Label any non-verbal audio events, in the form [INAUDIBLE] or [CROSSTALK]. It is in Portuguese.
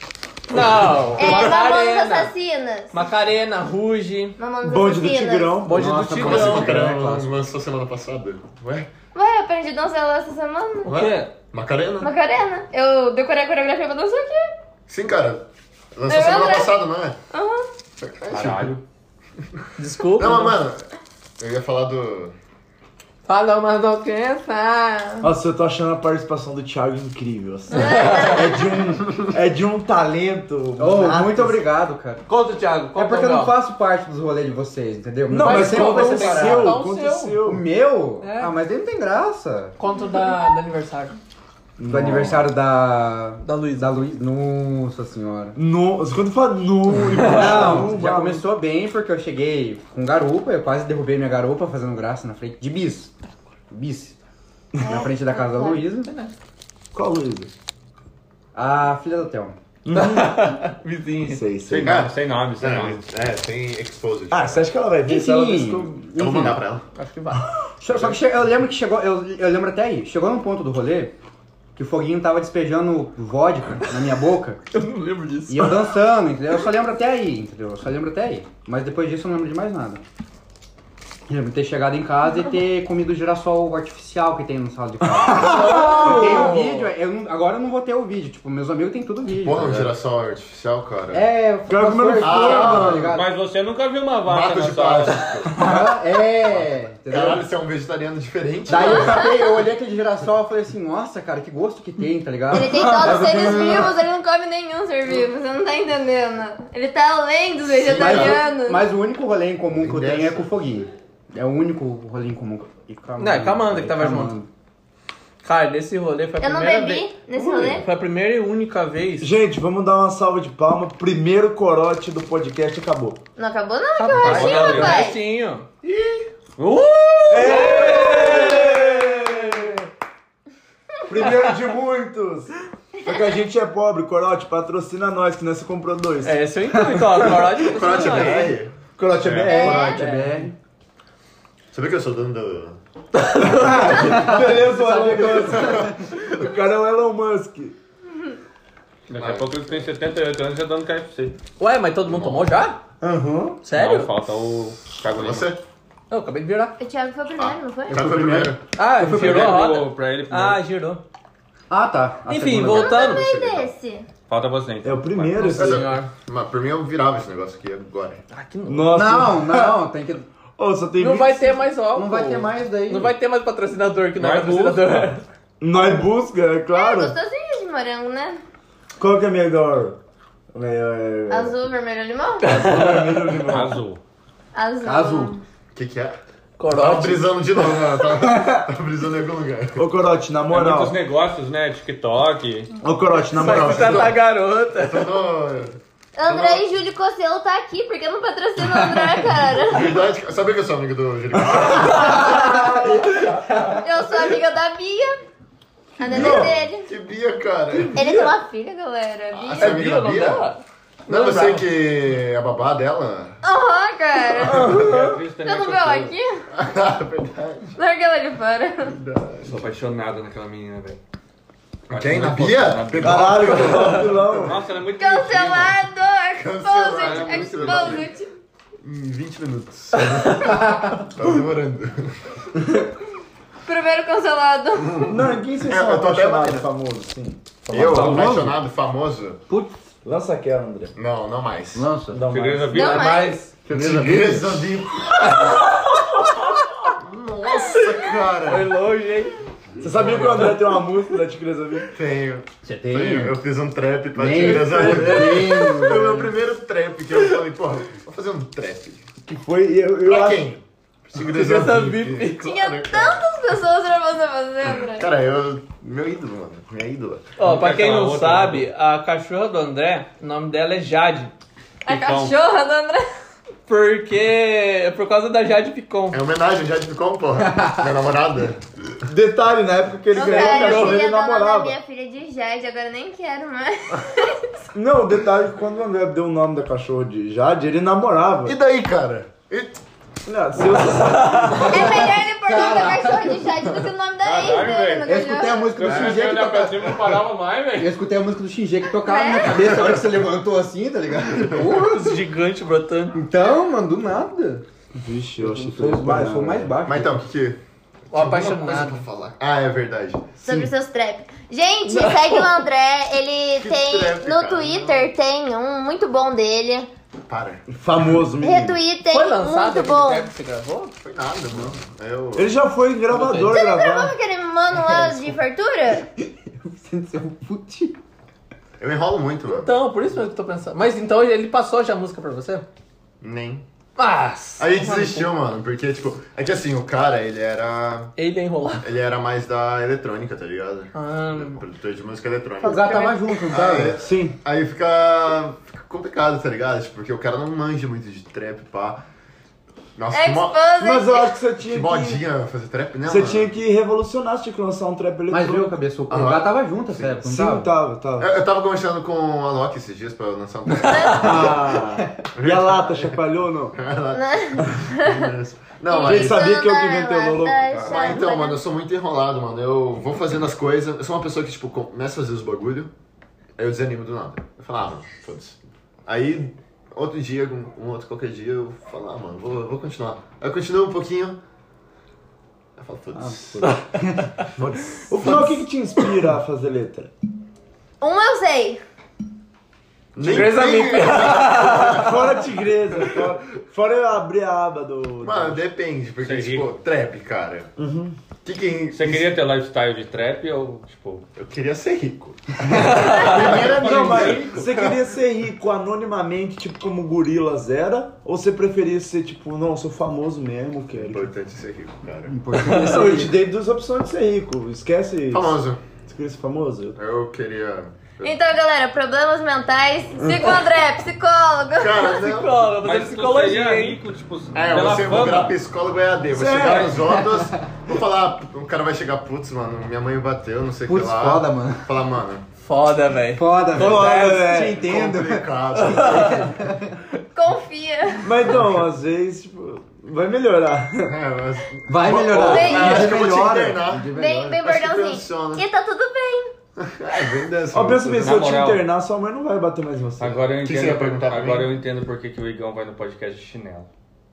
Não, É, Mamonas Macarena. Assassinas. Macarena, Ruge, Mamonas Bonde do Assassinas. Tigrão. Bonde Nossa, do como assim, Tigrão. Macarena? lançou semana passada. Ué? Ué, eu aprendi a dançar essa semana. O quê? Macarena? Macarena. Eu decorei a coreografia pra dançar aqui. Sim, cara. Lançou Eu semana lembro. passada, não é? Aham. Caralho. Desculpa. Não, mas, mano, eu ia falar do. Fala uma doença. Nossa, eu tô achando a participação do Thiago incrível, assim. é, de um, é de um talento. Oh, nato, muito obrigado, cara. Conta, Thiago. Conta É porque eu o não meu. faço parte dos rolês de vocês, entendeu? Não, Vai mas sempre conta vai o ser um separado. Conta seu, o conta o seu. O seu. meu? É. Ah, mas ele não tem graça. Conta o da, do aniversário. Do aniversário da. Da Luísa. Da Luiz. Nossa senhora. Nossa, quando fala [LAUGHS] nu, e Não, já mano. começou bem porque eu cheguei com garupa, eu quase derrubei minha garupa fazendo graça na frente de bis. Bis. Na frente da casa da Luísa. Qual Luísa? A filha da Thelma. Vizinha. Sei, Sem sei. nome, sem nome, sem Não, nome. é, tem Exposed. Ah, você acha que ela vai ver? Se ela ver, Enfim. ficou- eu vou mandar pra ela. Acho que vai. Só, só que che- eu lembro que chegou, eu, eu lembro até aí, chegou num ponto do rolê que o foguinho tava despejando vodka na minha boca Eu não lembro disso. e eu dançando, entendeu? Eu só lembro até aí, entendeu? Eu só lembro até aí. Mas depois disso eu não lembro de mais nada. Eu lembro de ter chegado em casa e ter comido o girassol artificial que tem no sala de casa. tem um vídeo, eu não- agora eu não vou ter o vídeo, tipo, meus amigos têm tudo vídeo. Porra, um tá ligado? girassol artificial, cara. É, Cara, como eu não foi- falo, tá ligado? Mas você nunca viu uma vaca Um Mato na de sua aula. plástico. É, entendeu? Caralho, você é um vegetariano diferente. Daí eu, acabei, eu olhei aquele girassol e falei assim, nossa, cara, que gosto que tem, tá ligado? Ele tem [LAUGHS] todos os seres vivos, ele não come nenhum ser vivo. Você não tá entendendo. Ele tá além dos vegetarianos. Mas, mas o único rolê em comum que eu tenho é Dessa. com o Foguinho. É o único rolê em comum. E com a Não, é com a Amanda que tava Amanda. junto. Cara, nesse rolê foi a Eu não primeira bebi vez. nesse rolê. Foi a primeira e única vez. Gente, vamos dar uma salva de palma. Primeiro corote do podcast acabou. Não acabou não, que eu achei, Acabou, Gabriel. rapaz. Restinho. Primeiro de muitos. Porque a gente é pobre, corote, patrocina nós, que nós você comprou dois. É, esse é o intuito, ó. Corote Corote é BR. Corote é, É. Corote BR. Sabia que eu sou dono do. Beleza, olha O cara é o Elon Musk. Daqui a pouco eles têm 78 anos e já dando KFC. Ué, mas todo mundo tomou já? Aham. Não, Sério? falta o Thiago Lima. Você? é Eu acabei de virar. O Thiago foi o primeiro, não foi? Tá foi primeiro. Ah, girou a roda. Pra ele, Ah, girou. Ah, tá. A Enfim, segunda. voltando. Foi desse. Falta você, então. É o primeiro. Nossa esse- senhora. Mas por mim eu virava esse negócio aqui agora. Ah, que não. Nossa. Não, [LAUGHS] não, tem que. Ô, só tem Não 20. vai ter mais álcool. Não vai ter mais daí. Não vai ter mais patrocinador que não é Vai busca. patrocinador. Nós busca, é É claro. gostosinho de morango, né? Qual que é melhor? É, Melhor. Azul, vermelho, limão? Vermelho ou limão? Azul. Azul. Azul. O que, que é? Tava Corote. brisando de novo, mano. Tava, tava brisando em algum lugar. Ô, Corote, na É muitos moral. negócios, né? TikTok. [LAUGHS] Ô, Corote, na moral. Vai contratar a garota. tá Todo... André e Júlio Cosselo tá aqui, porque não patrocina o André, cara? [LAUGHS] Verdade, sabia que eu sou amigo do Júlio? Eu sou amiga da Bia, a neném dele. Que Bia, cara. Ele tem uma filha, galera. Você é Bia. amigo da Bia? Não, você que é a babá dela? [LAUGHS] Aham, Ah, cara. Beatriz Você também não é viu ela gostosa. aqui? É Verdade. Larga ela de fora. Eu Sou apaixonado naquela menina, velho. Quem? Na Apaixonado Bia? por- na Caralho, que vilão. Nossa, ela é muito bonitinha, mano. Cancelado! Cancelado, Exposed! Exposed! Em 20 minutos. [LAUGHS] tá demorando. Primeiro cancelado. Não, quem vocês É, são eu tô até apaixonados, lá. famoso, sim? Eu, famoso? apaixonado, famoso? Putz, Lança aquela, André. Não, não mais. lança. Dá um uma- Figueiredo Bia. Não, é. mas- Tigresa de... [LAUGHS] Nossa, cara. longe, hein? Você sabia que o André tem uma música da Tigresa Viva? Tenho. Você tem? Tenho. Eu fiz um trap pra Nem Tigresa fudendo. Foi o meu primeiro trap que eu falei, porra, vou fazer um trap. Que foi, e eu, eu Pra acho... quem? Tigresa Tigresa VIP. VIP. Tinha Claro, cara. tantas pessoas pra você fazer, André. Cara, eu... Meu ídolo, mano. Minha ídola. Ó, pra Nunca quem aquela não outra, sabe, a cachorra do André, o nome dela é Jade. A Então. cachorra do André. Porque. é Por causa da Jade Picon. É homenagem, já de como, porra? Minha namorada. Detalhe, na época que ele Não, ganhou, o cara, eu cachorro queria ele dar o nome da namorava. minha filha de Jade, agora eu nem quero mais. Não, o detalhe é que quando o André deu o nome da cachorra de Jade, ele namorava. E daí, cara? E... Não, [LAUGHS] se eu... É melhor ele pôr o nome da cachorra de Jade do que o nome da ex Caralho, dele. velho. no Eu escutei a cachorro. música Eu do comecei Xingê a que olhar pra tocava. cima e não parava mais, Eu velho. escutei a música do Xingê que tocava na É? minha cabeça a hora que você levantou assim, tá ligado? Porra. Os Um gigantes brotando. Então, mano, do nada. Vixe, eu achei que Foi né? o mais, né? foi o mais baixo. Mas então, o que que... O apaixonado. Pra falar. Ah, é verdade. Sobre os seus trap. Gente, segue o André. Ele Que tem. trap, no cara. Twitter tem um muito bom dele. Para. Famoso, menino. Retweetem. Foi lançado Muito aquele bom. trap que você gravou? Foi nada, mano. Eu... Ele já foi gravador Você não gravou gravar. aquele manual de fartura? [LAUGHS] Você é um putinho. Eu enrolo muito, mano. Então, por isso mesmo que eu tô pensando. Mas então ele passou já a música pra você? Nem. Mas. Aí desistiu, mano, porque, tipo, é que assim, o cara, ele era. Ele é enrolado. Ele era mais da eletrônica, tá ligado? Ah. Ele é Produtor de música O eletrônica. gato tava junto, não Ah, tava? é. Sim. Aí fica, fica complicado, tá ligado? Tipo, Porque o cara não manja muito de trap, pá. Nossa, que, mo... Mas eu É Exposed. acho que você tinha que que... modinha fazer trap, né? Você mano? tinha que revolucionar, você tinha que lançar um trap Mas viu, eletrônico. cabeça, o Aham. gato tava junto essa época, não Sim, tá. tava, tava? tava. [LAUGHS] Eu, eu tava conversando com a Loki esses dias pra lançar um trap. Ah, e a lata chacoalhou ou não? né? não, Ele mas. sabia que eu que inventei o Lolo. Ah, então, mano, eu sou muito enrolado, mano. Eu vou fazendo as coisas. Eu sou uma pessoa que, tipo, começa a fazer os bagulho, aí eu desanimo do nada. Eu falo, ah, mano, foda-se. Aí, outro dia, um, um outro qualquer dia, eu falo, ah, mano, vou, vou continuar. Aí eu continuo um pouquinho. Aí eu falo, foda-se. [LAUGHS] O final, o que, que te inspira a fazer letra? Um eu sei. Nem Tigresa tem- Fora a tigresa, fora, fora eu abrir a aba do. Mano, depende, porque, Ser tipo, rico. trap, cara. Que que Você queria ter lifestyle de trap ou, tipo... Eu queria ser rico. É não, mas você queria ser rico anonimamente, tipo como gorilas era? Ou você preferia ser tipo, não, eu sou famoso mesmo, É quero. importante ser rico, cara. Importante. Não, eu te dei duas opções de ser rico, esquece isso. Famoso. Você queria ser famoso? Eu queria. Então, galera, problemas mentais. Siga o André, psicólogo. Cara, não. Psicóloga, mas Mas psicologia, você é hein? rico, tipo, É, pela você vou virar fama. psicólogo EAD, vou Sério? chegar nos outros, vou falar, o cara vai chegar, putz, mano, minha mãe bateu, não sei o que Putz, lá. foda, mano. Falar, mano, Foda, velho. Foda, velho. É, Foda, Te velho. entendo. [LAUGHS] complicado. [LAUGHS] Confia. Mas então, às vezes, tipo, vai melhorar. é, mas... Vai Bom, melhorar. Bem, A acho gente que eu vou te melhora. internar. A gente Bem, melhora. bem Acho que bordãozinho. funciona. E tá tudo bem. É, vem dessa. Ó, pensa bem, se Na eu te moral. internar, sua mãe não vai bater mais em você. Agora eu O que você ia entendo, perguntar pra mim? agora eu entendo porque que o Igão vai no podcast de chinelo.